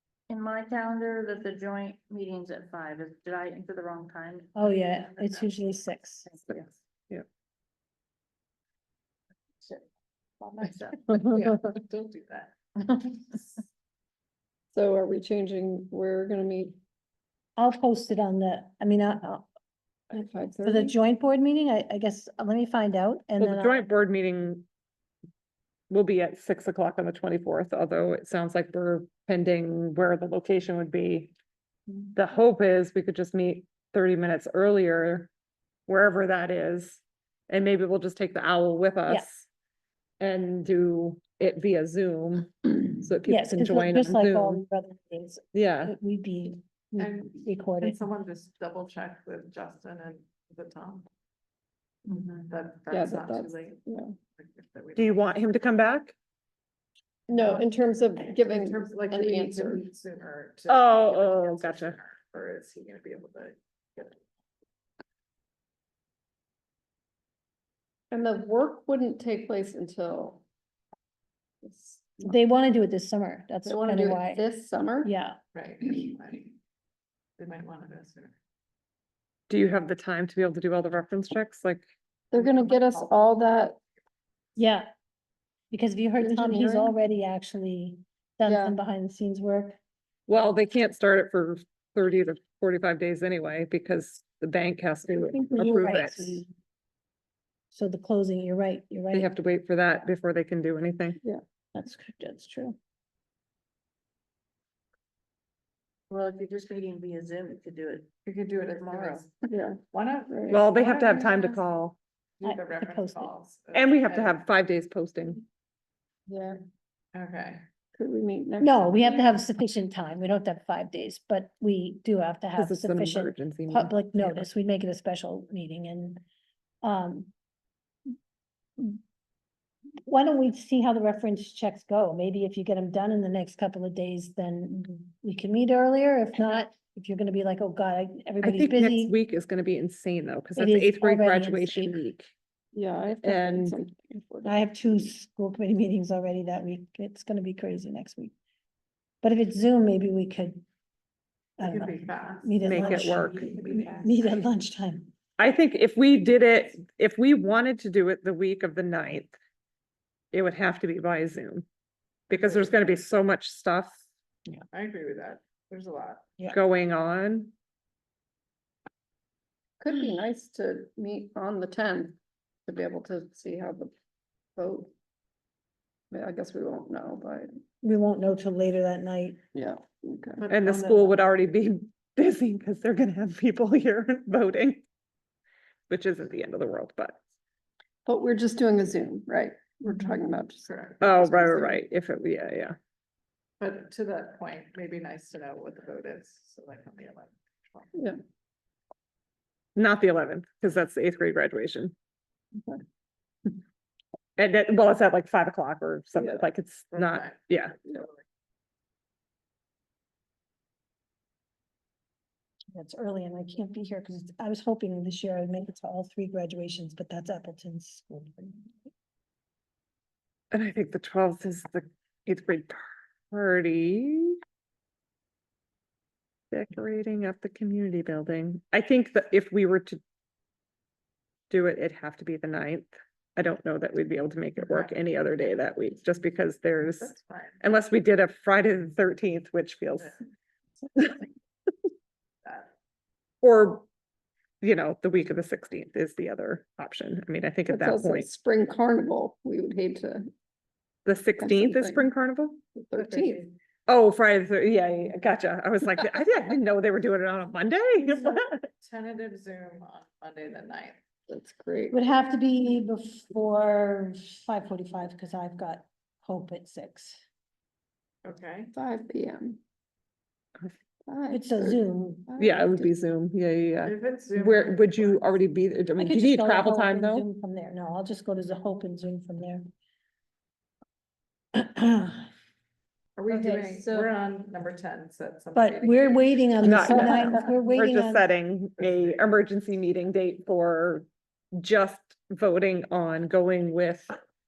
in my calendar that the joint meeting's at five. Is- Did I enter the wrong time? Oh, yeah, it's usually six. Thank you. Yeah. Shit. All messed up. Yeah. Don't do that. So are we changing, we're gonna meet I'll post it on the, I mean, I- I'll- at five for the thirty? joint board meeting, I, I guess, uh, let me find out and Well, then. the I'll- joint board meeting will be at six o'clock on the twenty-fourth, although it sounds like we're pending where the location would be. The hope is we could just meet thirty minutes earlier, wherever that is. And maybe we'll just take the owl with us and do it via Zoom, so that people Yes, can it's join just on like um, uh, all Zoom. the other things, Yeah, it would be re- And- Can recorded. someone just double check with Justin and with Tom Mhm. that Yeah, that's not but too that's, late? yeah. like, if that we- do you want him to come back? No, in terms of In giving, terms of, like, an do we need to answer. meet sooner? to Oh, give an oh, answer gotcha. sooner, Or is he gonna be able to? and the work wouldn't take place until this- They want to do it this summer, that's they wanna kind of do it why, this summer? yeah, Right. right. They might wanna go sooner. Do you have the time to be able to do all the reference checks? Like, They're gonna get us all that, yeah. Because if you heard Tom, he's Engineering? already actually done Yeah. some behind the scenes work. Well, they can't start it for thirty to forty-five days anyway, because the bank has to You're approve right. it. So the closing, you're right, you're They have right, to wait for that before they can do anything. that's, cr- that's true. Well, if you're just meeting via Zoom, you could do it. We could do it tomorrow. Tomorrow. yeah. Why not? Right. Well, they Why have to have don't we time to just call, I- Do the I reference post it. calls. and we have to have five days posting. Yeah, Okay, could we meet next? No, we have to have sufficient time, we don't have to have five days, but we do have to have This is an sufficient emergency. meeting. public notice, we'd make it a special meeting and, um. Why don't we see how the reference checks go? Maybe if you get them done in the next couple of days, then we can meet earlier. If not, if you're gonna be like, oh god, I- I everybody's think next busy. week is gonna be insane though, because It that's is eighth grade already graduation insane. week. Yeah. I have to have And- something before that. I have two school committee meetings already that week. It's gonna be crazy next week. But if it's Zoom, maybe we could. I it don't could know, be fast. meet at Make it lunch. work. It could be fast. Meet at lunchtime. I think if we did it, if we wanted to do it the week of the ninth, it would have to be by Zoom. Because there's gonna be so much stuff I agree with that. There's a lot. going on. Could be nice to meet on the tenth to be able to see how the vote. I mean, I guess we won't know, but We won't know till later that night. yeah, okay. But And the on school would already be busy because they're gonna have people here voting. Which isn't the end of the world, but, But we're just doing a Zoom, right? We're talking about just. Correct. oh, Just right, the right, Zoom. right, if it, yeah, yeah. But to that point, maybe nice to know what the vote is, so like on the eleventh. Yeah, Not the eleventh, because that's the eighth grade graduation. Okay. And that, well, it's at like five o'clock or something, Yeah. like it's Or not, five. yeah, That's early and I can't be here because I was hoping this year I'd make it to all three graduations, but that's Appleton's school. and I think the twelfth is the eighth grade party. Decorating up the community building. I think that if we were to. Do it, it'd have to be the ninth. I don't know that we'd be able to make it work Okay. any other day that week, just because there's, That's fine. unless we did a Friday the thirteenth, which feels, Yeah. That- or. You know, the week of the sixteenth is the other option. I mean, I think at it's that also point, spring carnival. We would hate to the sixteenth is something. spring carnival? thirteenth. Oh, Friday, the thir- yeah, yeah, yeah, gotcha. I was like, I didn't know they were doing it on a Monday. So- Tentative Zoom on Monday the ninth. That's great. It would have to be before five forty-five because I've got hope at six. Okay. Five P M. If It's a Zoom. Yeah, it would be Zoom. Yeah, yeah, If it's yeah. Zoom. Where, I'm would you fine. already be, there? I I mean, do could just you need go to travel Hope time and though? Zoom From there, no, I'll just go to the Hope and Zoom from there. Are we Okay, doing, so- we're on number ten, so that's. something But we we're can- waiting on the Not yet. ninth, we're We're waiting just on, setting a emergency meeting date for just voting on going with,